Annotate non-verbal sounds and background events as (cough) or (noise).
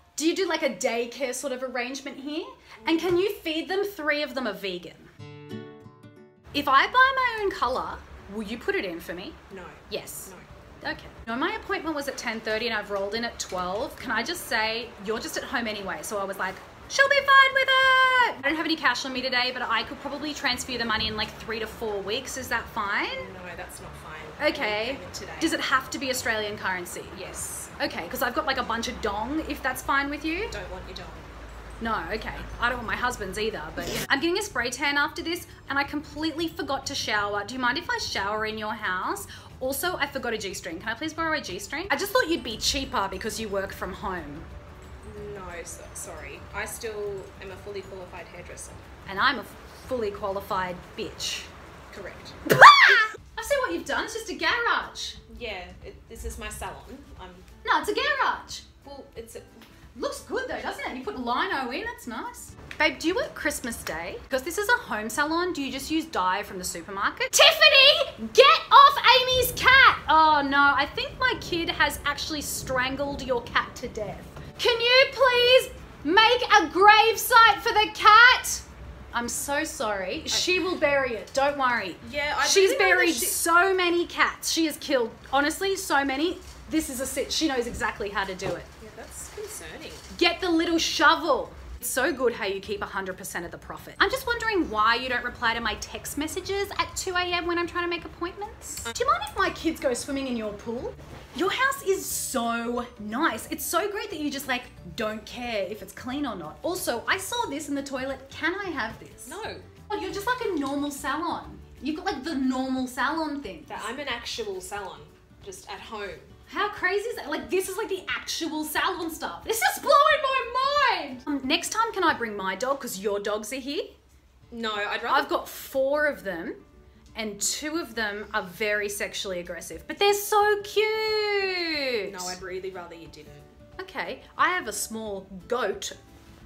Do you do like a daycare sort of arrangement here? And can you feed them? Three of them are vegan. If I buy my own colour, will you put it in for me? No. Yes. No. Okay. No, my appointment was at 10.30 and I've rolled in at 12. Can I just say, you're just at home anyway. So I was like, she'll be fine with it. I don't have any cash on me today, but I could probably transfer you the money in like three to four weeks. Is that fine? No, that's not fine. Okay. Today. Does it have to be Australian currency? Yes. Okay, because I've got like a bunch of dong, if that's fine with you. Don't want your dong. No, okay. I don't want my husband's either, but you know. I'm getting a spray tan after this and I completely forgot to shower. Do you mind if I shower in your house? Also, I forgot a G-string. Can I please borrow a G-string? I just thought you'd be cheaper because you work from home. No, so, sorry. I still am a fully qualified hairdresser. And I'm a fully qualified bitch. Correct. (laughs) I see what you've done. It's just a garage. Yeah, it, this is my salon. I'm. No, it's a garage. Well, it's a, Looks good though, doesn't it? You put lino in, it's nice. Babe, do you work Christmas Day? Because this is a home salon, do you just use dye from the supermarket? Tiffany, get off Amy's cat! Oh no, I think my kid has actually strangled your cat to death. Can you please make a grave site for the cat? I'm so sorry. She will bury it, don't worry. Yeah, I She's buried shi- so many cats. She has killed, honestly, so many. This is a sit. She knows exactly how to do it. yeah, that's concerning. Get the little shovel. It's so good how you keep 100% of the profit. I'm just wondering why you don't reply to my text messages at 2 a.m. when I'm trying to make appointments. Do you mind if my kids go swimming in your pool? Your house is so nice. It's so great that you just like don't care if it's clean or not. Also, I saw this in the toilet. Can I have this? No, Oh, you're just like a normal salon. You've got like the normal salon thing. that I'm an actual salon, just at home. How crazy is that? Like, this is like the actual salon stuff. This is blowing my mind. Um, next time, can I bring my dog? Because your dogs are here. No, I'd rather. I've got four of them, and two of them are very sexually aggressive, but they're so cute. Really rather you didn't. Okay, I have a small goat.